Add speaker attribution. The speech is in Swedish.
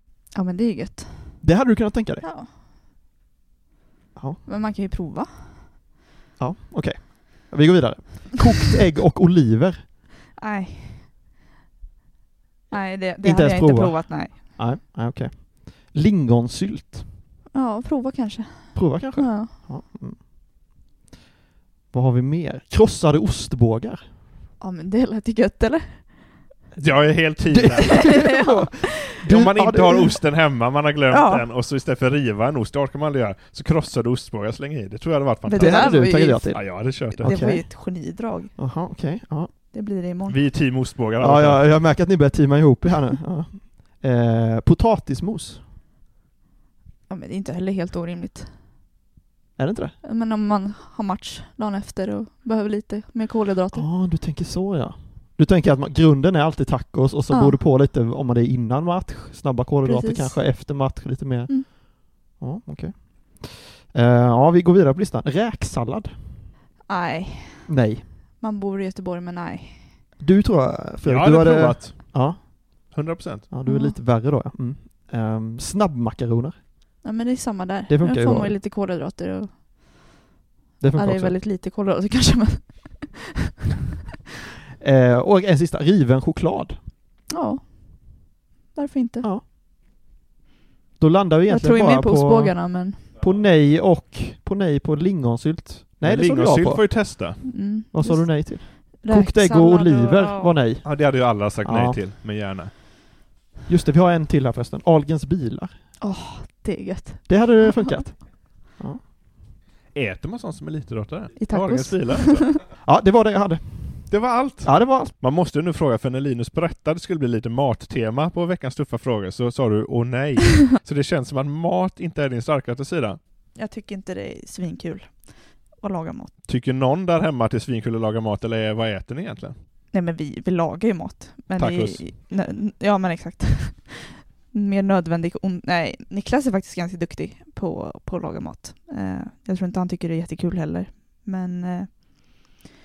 Speaker 1: ja, men det är gött.
Speaker 2: Det hade du kunnat tänka dig?
Speaker 1: Ja.
Speaker 2: Ja,
Speaker 1: Men man kan ju prova.
Speaker 2: ja okej. Vi går vidare. Kokt ägg och oliver.
Speaker 1: Nej. Nej, det, det
Speaker 2: Inte
Speaker 1: hade jag inte
Speaker 2: prova.
Speaker 1: provat, nej.
Speaker 2: Nej, nej okej. Lingonsylt.
Speaker 1: Ja, prova kanske.
Speaker 2: Prova kanske?
Speaker 1: Ja.
Speaker 2: Ja. Mm. Vad har vi mer? Krossade ostbågar.
Speaker 1: ja, men det lät ju gött eller?
Speaker 3: Jag är helt tid där.
Speaker 1: ja.
Speaker 3: Om man inte har osten hemma, man har glömt
Speaker 1: Ja.
Speaker 3: den och så istället för att riva en ost, det orkar man aldrig göra, så krossade ostbågar slänger i. Det tror jag hade varit
Speaker 1: Men
Speaker 2: Det
Speaker 3: fantastiskt.
Speaker 2: hade du
Speaker 1: var
Speaker 2: tagit ja till.
Speaker 3: Ja, jag hade kört det.
Speaker 1: Det var
Speaker 2: Okej.
Speaker 1: ju ett genidrag.
Speaker 2: Jaha, okej. Ja.
Speaker 1: Det blir det imorgon.
Speaker 3: Vi är team ostbågar.
Speaker 2: Ja, ja, jag märker att ni börjar teama ihop här nu. Ja. Eh, potatismos.
Speaker 1: Ja, men det är inte heller helt orimligt.
Speaker 2: Är det inte det?
Speaker 1: Men om man har match dagen efter och behöver lite mer kolhydrater.
Speaker 2: Ja, du tänker så ja. Du tänker att man, grunden är alltid tacos och så
Speaker 1: Ja.
Speaker 2: beror det på lite om man det är innan match, snabba kolhydrater
Speaker 1: Precis.
Speaker 2: kanske, efter match lite mer.
Speaker 1: Mm.
Speaker 2: Ja, okej. Eh, ja, vi går vidare på listan. Räksallad.
Speaker 1: Nej,
Speaker 2: Nej.
Speaker 1: Man bor i Göteborg, men nej.
Speaker 2: Du tror jag, Fredrik,
Speaker 3: Jag
Speaker 2: du
Speaker 3: hade provat.
Speaker 2: Ja,
Speaker 3: 100 procent.
Speaker 2: ja, du är
Speaker 1: Ja.
Speaker 2: lite värre då ja. Mm. Ehm, snabbmakaroner,
Speaker 1: Ja, men det är samma där.
Speaker 2: Det funkar ju
Speaker 1: får man ju lite kolhydrater och...
Speaker 2: det
Speaker 1: Ja,
Speaker 2: funkar
Speaker 1: det är
Speaker 2: också.
Speaker 1: väldigt lite kolhydrater kanske, men...
Speaker 2: Eh, och en sista, riven choklad.
Speaker 1: Ja. Varför inte?
Speaker 2: Ja. Då landar vi
Speaker 1: jag
Speaker 2: egentligen
Speaker 1: tror ju
Speaker 2: bara
Speaker 1: mer på
Speaker 2: på,
Speaker 1: ostbågarna, men...
Speaker 2: på nej och på nej på lingonsylt. Nej, det såg jag
Speaker 3: Lingonsylt
Speaker 2: på.
Speaker 3: får ju testa.
Speaker 1: Mm.
Speaker 2: Vad sa du nej till? Kokt ägg och oliver
Speaker 1: ja.
Speaker 2: var nej.
Speaker 3: Ja, det hade ju alla sagt
Speaker 2: Ja.
Speaker 3: nej till, men gärna.
Speaker 2: Just det, vi har en till här förresten. Ahlgrens bilar.
Speaker 1: Det är gött.
Speaker 2: Det hade funkat.
Speaker 3: Äter man sånt som elitidrottare?
Speaker 1: I tacos.
Speaker 3: Ahlgrens bilar, alltså.
Speaker 2: Ja, det var det jag hade.
Speaker 3: Det var allt.
Speaker 2: Ja, det var allt.
Speaker 3: Man måste nu fråga, för när Linus berättade att det skulle bli lite mattema på veckans tuffa frågor så sa du åh nej. så det känns som att mat inte är din starkaste sida.
Speaker 1: Jag tycker inte det är svinkul att laga mat.
Speaker 3: Tycker någon där hemma att det är svinkul att laga mat eller vad äter ni egentligen?
Speaker 1: Nej men vi, vi lagar ju mat. Men
Speaker 3: Tacos.
Speaker 1: I, nö- ja men exakt. Mer nödvändig on- Nej, Niklas är faktiskt ganska duktig på, på att laga mat. Eh, jag tror inte han tycker det är jättekul heller. Men eh,